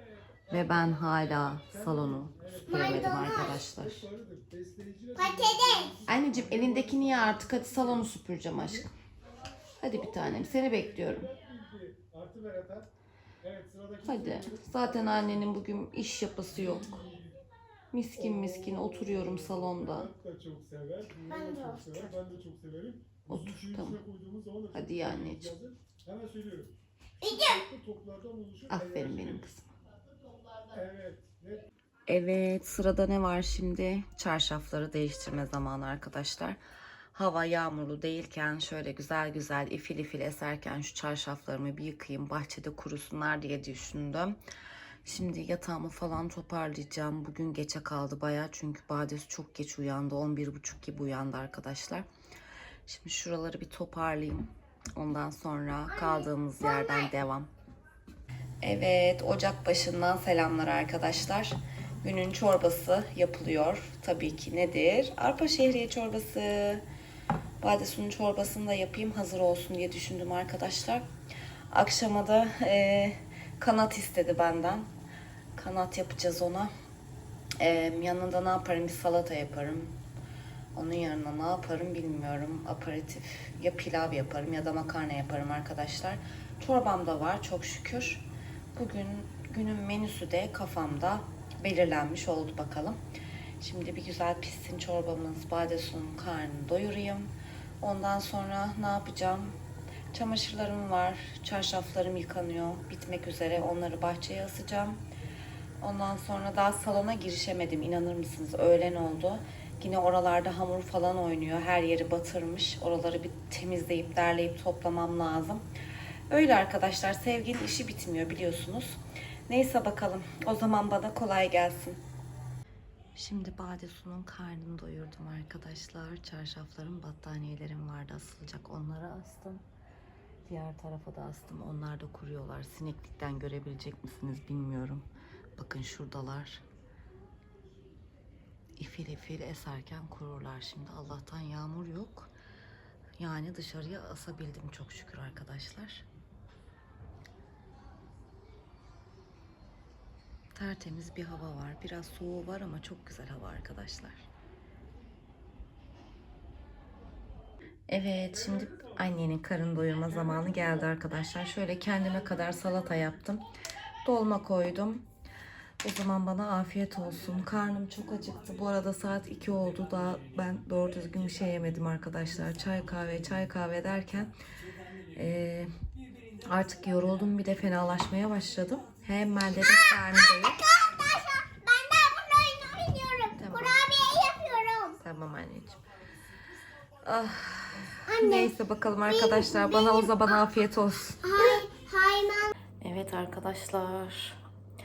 Ve ben hala salonu süpüremedim arkadaşlar. Patates. Anneciğim elindekini ya artık hadi salonu süpüreceğim aşkım. Hadi bir tanem seni bekliyorum. Hadi. Zaten annenin bugün iş yapası yok. Miskin miskin oturuyorum salonda. Ben de de çok sever. Ben de çok severim. Otur, Suyu tamam. Hadi ya anneciğim. Hemen söylüyorum. Aferin benim kızım. Evet. Ve Evet sırada ne var şimdi? Çarşafları değiştirme zamanı arkadaşlar. Hava yağmurlu değilken şöyle güzel güzel ifil ifil eserken şu çarşaflarımı bir yıkayayım bahçede kurusunlar diye düşündüm. Şimdi yatağımı falan toparlayacağım. Bugün geçe kaldı baya çünkü Bades çok geç uyandı. 11.30 gibi uyandı arkadaşlar. Şimdi şuraları bir toparlayayım. Ondan sonra kaldığımız yerden devam. Evet, ocak başından selamlar arkadaşlar. Günün çorbası yapılıyor. Tabii ki nedir? Arpa şehriye çorbası. Badesun'un çorbasını da yapayım hazır olsun diye düşündüm arkadaşlar. Akşama da e, kanat istedi benden. Kanat yapacağız ona. E, yanında ne yaparım? Bir salata yaparım. Onun yanına ne yaparım bilmiyorum. Aperatif ya pilav yaparım ya da makarna yaparım arkadaşlar. Çorbam da var çok şükür. Bugün günün menüsü de kafamda belirlenmiş oldu bakalım. Şimdi bir güzel pişsin çorbamız, badesun karnını doyurayım. Ondan sonra ne yapacağım? Çamaşırlarım var, çarşaflarım yıkanıyor, bitmek üzere. Onları bahçeye asacağım. Ondan sonra daha salona girişemedim inanır mısınız? Öğlen oldu. Yine oralarda hamur falan oynuyor. Her yeri batırmış. Oraları bir temizleyip derleyip toplamam lazım. Öyle arkadaşlar sevginin işi bitmiyor biliyorsunuz. Neyse bakalım. O zaman bana kolay gelsin. Şimdi Badesu'nun karnını doyurdum arkadaşlar. Çarşaflarım, battaniyelerim vardı asılacak. Onları astım. Diğer tarafa da astım. Onlar da kuruyorlar. Sineklikten görebilecek misiniz bilmiyorum. Bakın şuradalar. İfil ifil eserken kururlar. Şimdi Allah'tan yağmur yok. Yani dışarıya asabildim çok şükür arkadaşlar. Tertemiz bir hava var. Biraz soğuğu var ama çok güzel hava arkadaşlar. Evet şimdi annenin karın doyurma zamanı geldi arkadaşlar. Şöyle kendime kadar salata yaptım. Dolma koydum. O zaman bana afiyet olsun. Karnım çok acıktı. Bu arada saat 2 oldu. Daha ben doğru düzgün bir şey yemedim arkadaşlar. Çay kahve çay kahve derken eee, artık yoruldum. Bir de fenalaşmaya başladım. Hemen dedim oynuyorum. Tamam. Kurabiye yapıyorum. Tamam anneciğim. Ah, Anne. neyse bakalım arkadaşlar. Bana o zaman afiyet olsun. Hay, hayvan. Evet arkadaşlar.